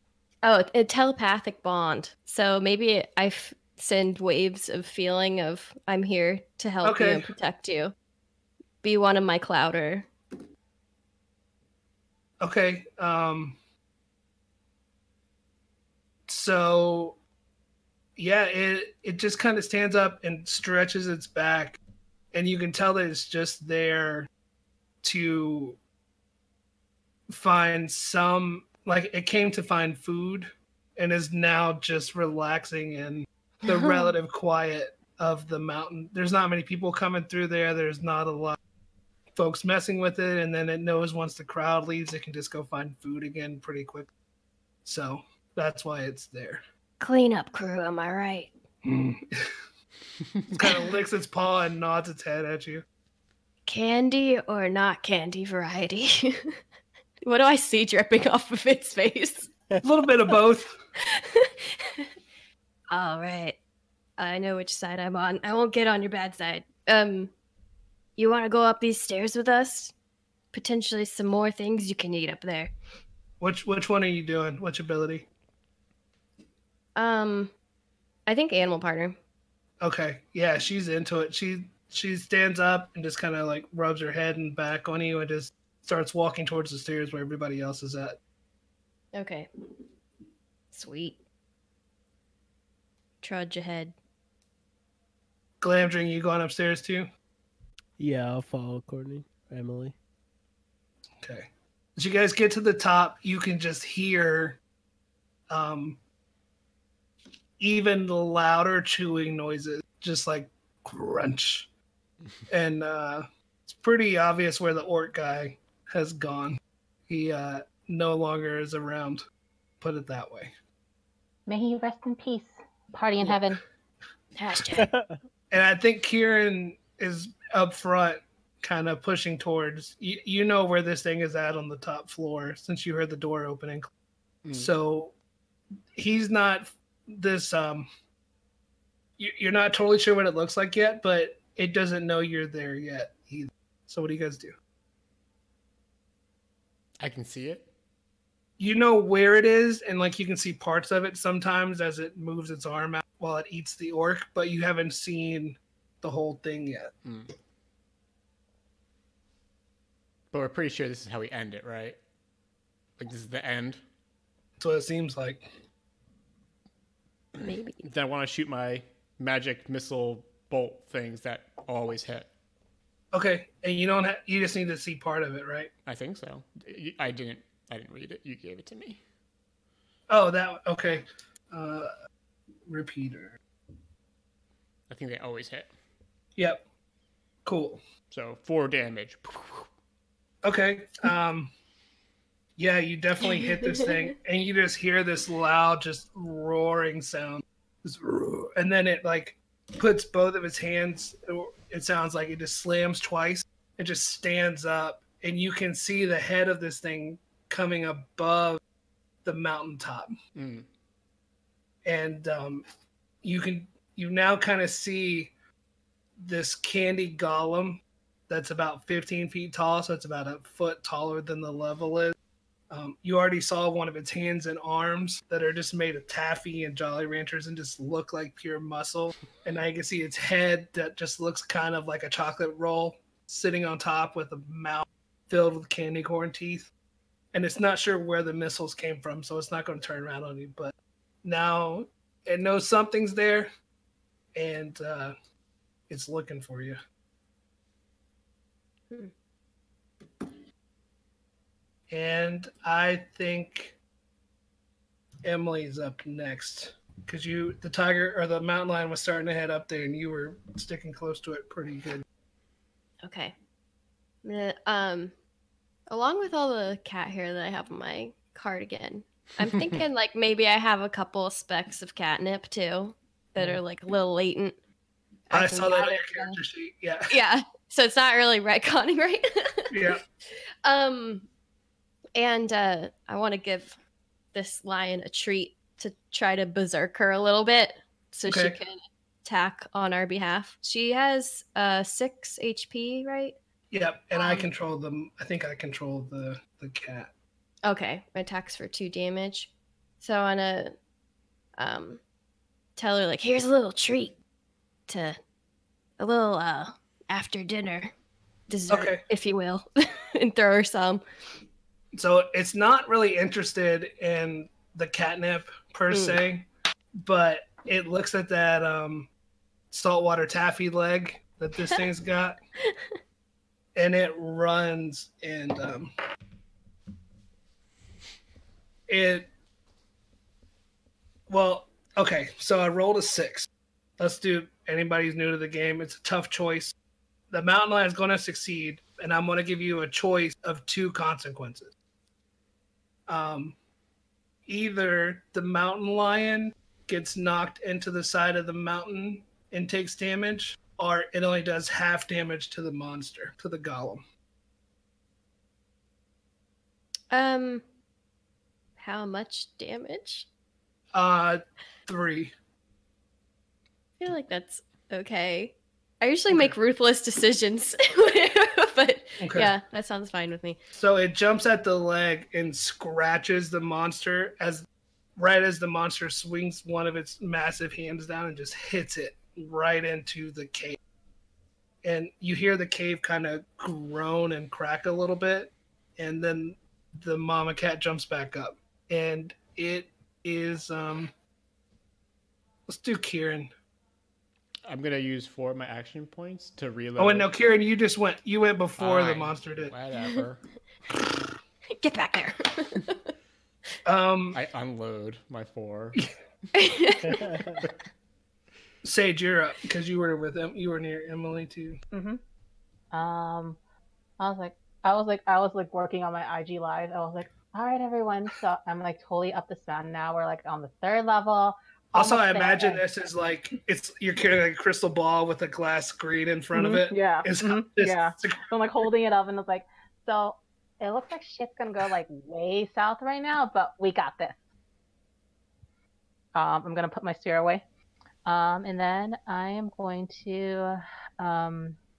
Oh, a telepathic bond. So maybe I f- send waves of feeling of I'm here to help you and protect you. Be one of my clowder. Okay. Um so yeah, it it just kind of stands up and stretches its back and you can tell that it's just there to find some like it came to find food and is now just relaxing in the relative quiet of the mountain. There's not many people coming through there. There's not a lot of folks messing with it, and then it knows once the crowd leaves, it can just go find food again pretty quick. So that's why it's there. Cleanup crew, am I right? it kind of licks its paw and nods its head at you. Candy or not candy variety? what do I see dripping off of its face? A little bit of both. All right. I know which side I'm on. I won't get on your bad side. Um, you want to go up these stairs with us? Potentially some more things you can eat up there. Which which one are you doing? Which ability? Um, I think animal partner. Okay, yeah, she's into it. She she stands up and just kind of like rubs her head and back on you and just starts walking towards the stairs where everybody else is at. Okay. Sweet. Trudge ahead. Glamdring, you going upstairs too? Yeah, I'll follow Courtney, Emily. Okay. As you guys get to the top, you can just hear um even the louder chewing noises, just like crunch. and uh it's pretty obvious where the orc guy has gone. He uh no longer is around. Put it that way. May he rest in peace. Party in Yeah. heaven. Hashtag. And I think Kieran is up front, kind of pushing towards. You, you know where this thing is at on the top floor since you heard the door opening. Mm. So he's not this. Um, you, you're not totally sure what it looks like yet, but it doesn't know you're there yet either. So what do you guys do? I can see it. You know where it is, and like you can see parts of it sometimes as it moves its arm out while it eats the orc, but you haven't seen the whole thing yet. Mm. But we're pretty sure this is how we end it, right? Like this is the end. That's what it seems like. Maybe. Then I want to shoot my magic missile bolt things that always hit. Okay, and you don't have, you just need to see part of it, right? I think so. i didn't. I didn't read it. You gave it to me. Oh, that okay. Uh, repeater. I think they always hit. Yep. Cool. So four damage. Okay. Um yeah, you definitely hit this thing and you just hear this loud just roaring sound. And then it like puts both of its hands it sounds like it just slams twice. It just stands up and you can see the head of this thing coming above the mountaintop. Mm. And um you can you now kind of see this candy golem that's about 15 feet tall, so it's about a foot taller than the level is. Um, you already saw one of its hands and arms that are just made of taffy and Jolly Ranchers and just look like pure muscle. And now you can see its head that just looks kind of like a chocolate roll sitting on top with a mouth filled with candy corn teeth. And it's not sure where the missiles came from, so it's not going to turn around on you. But now it knows something's there and uh, it's looking for you. Hmm. And I think Emily's up next because you, the tiger or the mountain lion was starting to head up there, and you were sticking close to it pretty good. Okay. I'm gonna, um, along with all the cat hair that I have on my cardigan, I'm thinking like maybe I have a couple of specks of catnip too that are like a little latent. I, can saw that on your character sheet. Yeah. Yeah. So it's not really retconning, right? Yeah. Um, and uh, I want to give this lion a treat to try to berserk her a little bit so she can attack on our behalf. She has uh six HP, right? Yep. And I Um, control them. I think I control the the cat. Okay, my attacks for two damage. So I wanna um tell her like here's a little treat to a little uh after dinner dessert, Okay. if you will, and throw her some. So it's not really interested in the catnip per Mm. se, but it looks at that um, saltwater taffy leg that this thing's got, and it runs and um, it. Well, okay, so I rolled a six. Let's do anybody's new to the game. It's a tough choice. The mountain lion is going to succeed, and I'm going to give you a choice of two consequences um, either the mountain lion gets knocked into the side of the mountain and takes damage, or it only does half damage to the monster, to the golem. Um how much damage? Uh, three. I feel like that's okay. I usually Okay. make ruthless decisions, but Okay. yeah, that sounds fine with me. So it jumps at the leg and scratches the monster as right as the monster swings one of its massive hands down and just hits it right into the cave. And you hear the cave kind of groan and crack a little bit, and then the mama cat jumps back up. And it is um let's do Kieran. I'm gonna use four of my action points to reload. Oh and no, Kieran, you just went you went before the monster did. Whatever. Get back there. Um I unload my four. Sage, you're up because you were with. You were near Emily too. Mm-hmm. Um, I was like, I was like, I was like working on my IG live. I was like, all right, everyone. So I'm like totally up this mountain now. We're like on the third level. Also, I almost there. imagine this is like it's you're carrying like a crystal ball with a glass screen in front of Mhm, it. Yeah. Mhm, this- yeah. So I'm like holding it up and it's like, so it looks like shit's gonna go like way south right now, but we got this. Um, I'm gonna put my spear away. Um, and then I am going to um,